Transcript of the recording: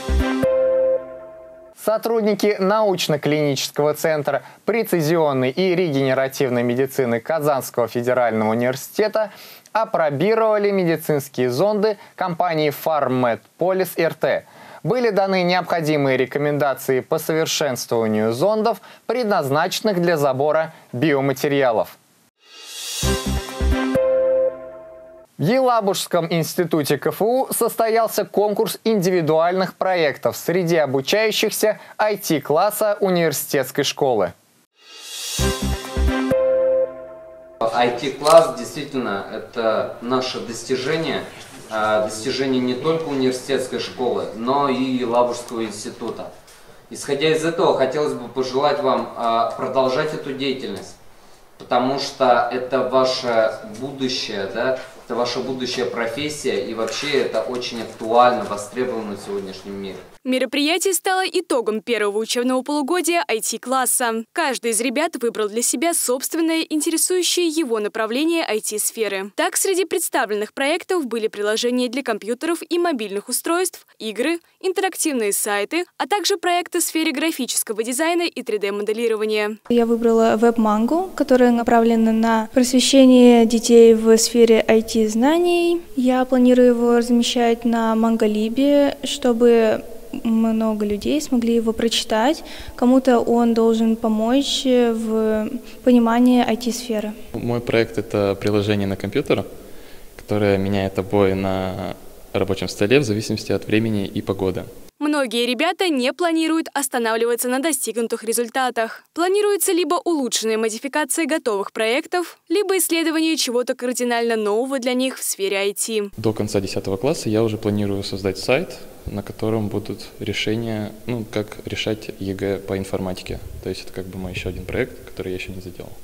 Сотрудники научно-клинического центра прецизионной и регенеративной медицины Казанского федерального университета опробировали медицинские зонды компании Farmed Polis RT. Были даны необходимые рекомендации по совершенствованию зондов, предназначенных для забора биоматериалов. В Елабужском институте КФУ состоялся конкурс индивидуальных проектов среди обучающихся IT-класса университетской школы. IT-класс действительно это наше достижение, а, достижение не только университетской школы, но и Елабужского института. Исходя из этого, хотелось бы пожелать вам а, продолжать эту деятельность, потому что это ваше будущее, да, это ваша будущая профессия, и вообще это очень актуально, востребовано в сегодняшнем мире. Мероприятие стало итогом первого учебного полугодия IT-класса. Каждый из ребят выбрал для себя собственное, интересующее его направление IT-сферы. Так, среди представленных проектов были приложения для компьютеров и мобильных устройств, игры, интерактивные сайты, а также проекты в сфере графического дизайна и 3D-моделирования. Я выбрала веб-мангу, которая направлена на просвещение детей в сфере IT-знаний. Я планирую его размещать на Манголибе, чтобы много людей смогли его прочитать. Кому-то он должен помочь в понимании IT-сферы. Мой проект — это приложение на компьютер, которое меняет обои на рабочем столе в зависимости от времени и погоды. Многие ребята не планируют останавливаться на достигнутых результатах. Планируется либо улучшенная модификация готовых проектов, либо исследование чего-то кардинально нового для них в сфере IT. До конца 10 класса я уже планирую создать сайт, на котором будут решения, ну, как решать ЕГЭ по информатике. То есть это как бы мой еще один проект, который я еще не заделал.